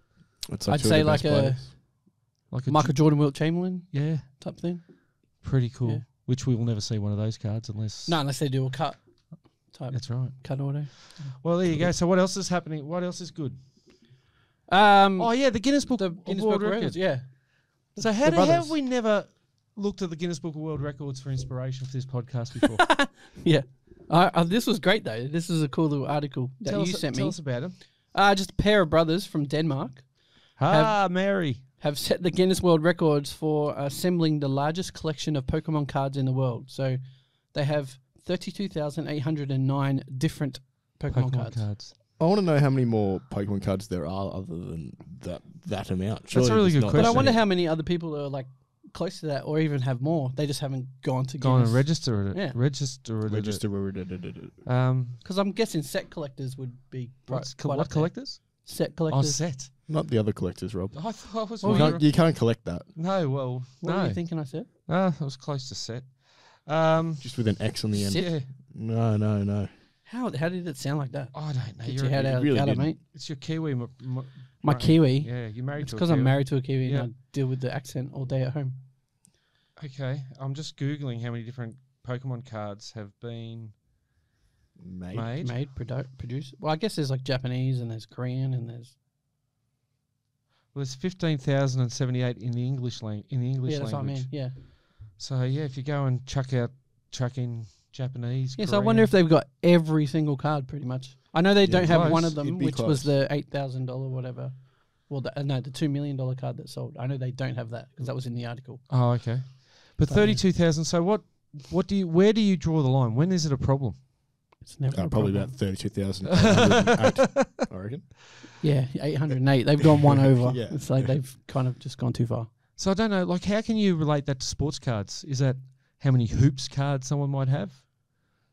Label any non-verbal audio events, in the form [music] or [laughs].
It's I'd say like a- Like a Michael Jordan, Wilt Chamberlain yeah, type thing. pretty cool. Yeah. Which we will never see one of those cards unless. No, unless they do a cut type that's right. cut order. Well, there you go. So what else is happening? What else is good? Um, Oh yeah, the Guinness Book the of Guinness World Book Records. Records. Yeah. So how The do, have we never looked at the Guinness Book of World Records for inspiration for this podcast before? [laughs] Yeah. Uh, uh, this was great though. This is a cool little article that tell you us, sent tell me. us about it. Uh, just a pair of brothers from Denmark Ah, Mary. have set the Guinness World Records for assembling the largest collection of Pokemon cards in the world. So they have 32,809 different Pokemon, Pokemon cards. cards. I want to know how many more Pokemon cards there are other than that that amount. Surely a really good question. But I wonder how many other people are like close to that or even have more. They just haven't gone to Go on and Guinness. register it. Yeah. Register it. register. Um, Because I'm guessing set collectors would be quite, what's co- quite what up there. collectors? Set Oh, collectors. set. Not the other collectors, Rob. I thought I was. What You can't, you can't collect that no, well, what no. were you thinking I said? Ah, I was close to set. Um, just with an X on the end. Sit. yeah. No, no, no. How how did it sound like that? I don't know. Get You're your head out of really the gutter, didn't. mate. It's your Kiwi. M- m- My right. Kiwi. Yeah, you're married It's because I'm married to a Kiwi Yeah. and I deal with the accent all day at home. Okay, I'm just googling how many different Pokemon cards have been Mate. made. Made, produ- produced. Well, I guess there's like Japanese and there's Korean and there's Well, there's fifteen thousand and seventy-eight in the English lang- in the English yeah, that's what I language. mean. Yeah, So yeah, if you go and chuck out, chuck in Japanese. Yes, So I wonder if they've got every single card pretty much. I know they Yeah, don't have one of them, You'd be which was the eight thousand dollar whatever. Well, the, uh, no, the two million dollar card that sold. I know they don't have that because that was in the article. Oh, okay. But But, yeah. thirty-two thousand. So what? What do you? Where do you draw the line? When is it a problem? It's never Uh, a probably problem. about thirty-two thousand. [laughs] I reckon. yeah, eight hundred and eight. They've gone one [laughs] over. Yeah. It's like they've kind of just gone too far. So I don't know. Like, how can you relate that to sports cards? Is that how many hoops cards someone might have?